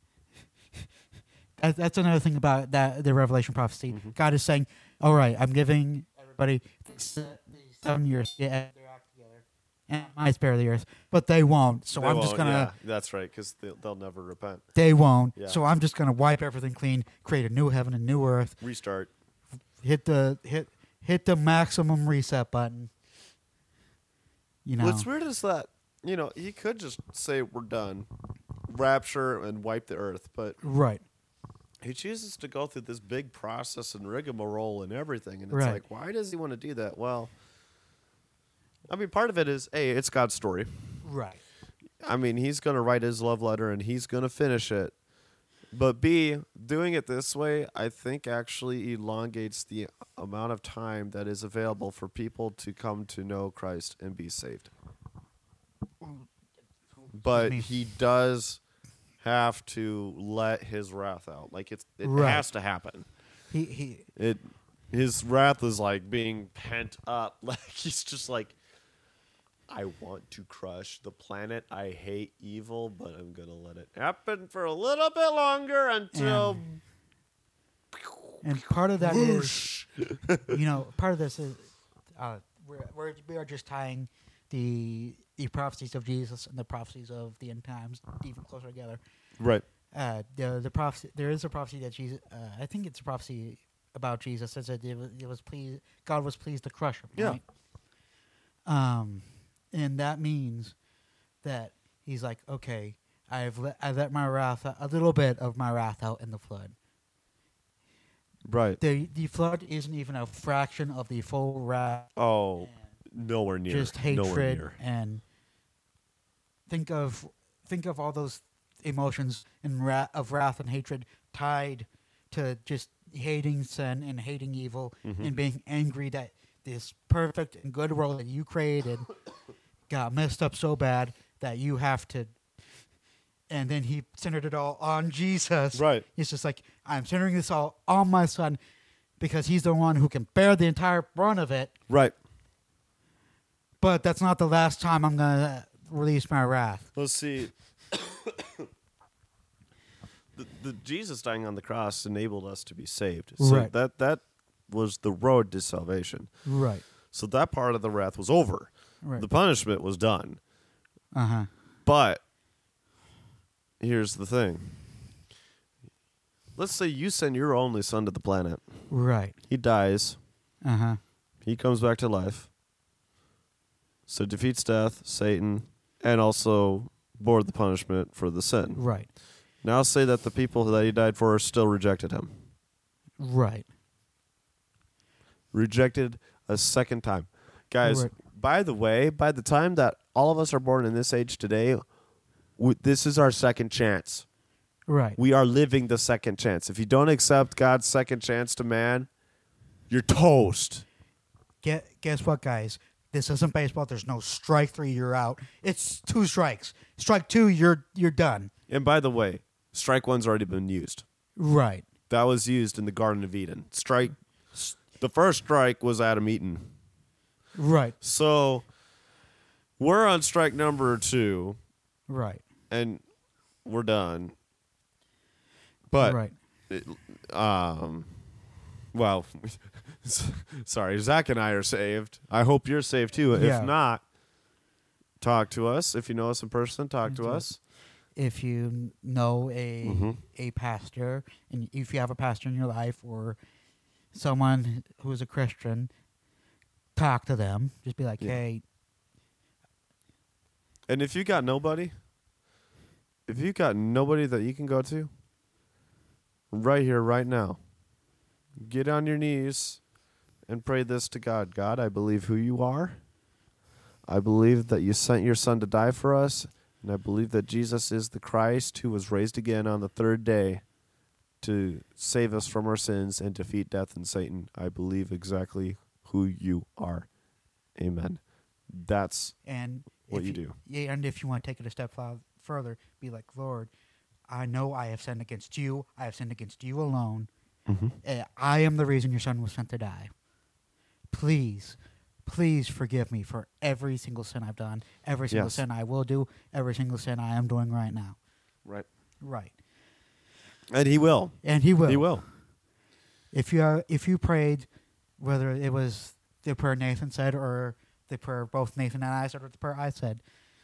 that, that's another thing about that the Revelation prophecy. Mm-hmm. God is saying, "All right, I'm giving everybody se- seven years to get their act together, and I spare the earth, but they won't. So They I'm just won't, gonna." yeah, that's right, because they'll, they'll never repent. They won't. Yeah. So I'm just gonna wipe everything clean, create a new heaven and new earth, Restart. hit the hit hit the maximum reset button. You know, What's weird is that you know he could just say we're done, rapture and wipe the earth, but right? he chooses to go through this big process and rigmarole and everything, and it's Right. like why does he want to do that? Well, I mean, part of it is a it's God's story. Right. I mean, he's going to write his love letter and he's going to finish it. But B, doing it this way, I think actually elongates the amount of time that is available for people to come to know Christ and be saved. But me. he does have to let his wrath out. Like it's it Right. has to happen. He he. It his wrath is like being pent up. Like he's just like I want to crush the planet. I hate evil, but I'm gonna let it happen for a little bit longer until And, and part of that is, you know, part of this is, uh, we're, we're we are just tying the the prophecies of Jesus and the prophecies of the end times even closer together. right. uh, the the prophecy there is a prophecy that Jesus uh, I think it's a prophecy about Jesus that said it was, it was pleased God was pleased to crush him. Yeah. Right? Um, and that means that he's like, okay, I've let I let my wrath out, a little bit of my wrath out in the flood. Right. The the flood isn't even a fraction of the full wrath Oh, nowhere near. just Nowhere hatred near. and think of think of all those emotions and ra- of wrath and hatred tied to just hating sin and hating evil Mm-hmm. and being angry that this perfect and good world that you created got messed up so bad that you have to and then he centered it all on Jesus. Right. He's just like, I'm centering this all on my son because he's the one who can bear the entire brunt of it Right. but that's not the last time I'm gonna release my wrath. Let's see. the, the Jesus dying on the cross enabled us to be saved. So Right. that that was the road to salvation. Right. So that part of the wrath was over. Right. The punishment was done. Uh huh. But here's the thing. Let's say you send your only son to the planet. Right. He dies. Uh huh. He comes back to life. So defeats death, Satan, and also bore the punishment for the sin. Right. Now say that the people that he died for still rejected him. Right. Rejected a second time. Guys, Right. by the way, by the time that all of us are born in this age today, w- this is our second chance. Right. We are living the second chance. If you don't accept God's second chance to man, you're toast. Gue- guess what, guys? This isn't baseball. There's no strike three. You're out. It's two strikes. Strike two. You're you're done. And by the way, strike one's already been used. Right. That was used in the Garden of Eden. Strike the first strike was Adam Eaton. Right. So we're on strike number 2 Right. and we're done. But right. um well, Sorry, Zach and I are saved. I hope you're saved too. If Yeah. not, talk to us. If you know us in person, talk to Mhm. us. If you n- know a Mhm. a pastor, and if you have a pastor in your life or someone who is a Christian, talk to them. Just be like, Yeah. hey, And if you got nobody, if you got nobody that you can go to, right here, right now, get on your knees and pray this to God God, I believe who you are. I believe that you sent your son to die for us. And I believe that Jesus is the Christ who was raised again on the third day to save us from our sins and defeat death and Satan. I believe exactly who you are. Amen. That's and What if you do. yeah, and if you want to take it a step fu- further, be like, Lord, I know I have sinned against you. I have sinned against you alone. Mm-hmm. Uh, I am the reason your son was sent to die. Please, please forgive me for every single sin I've done, every single Yes. sin I will do, every single sin I am doing right now. right. Right. And he will. And he will. He will. If you are, if you prayed, whether it was the prayer Nathan said or the prayer both Nathan and I said or the prayer I said,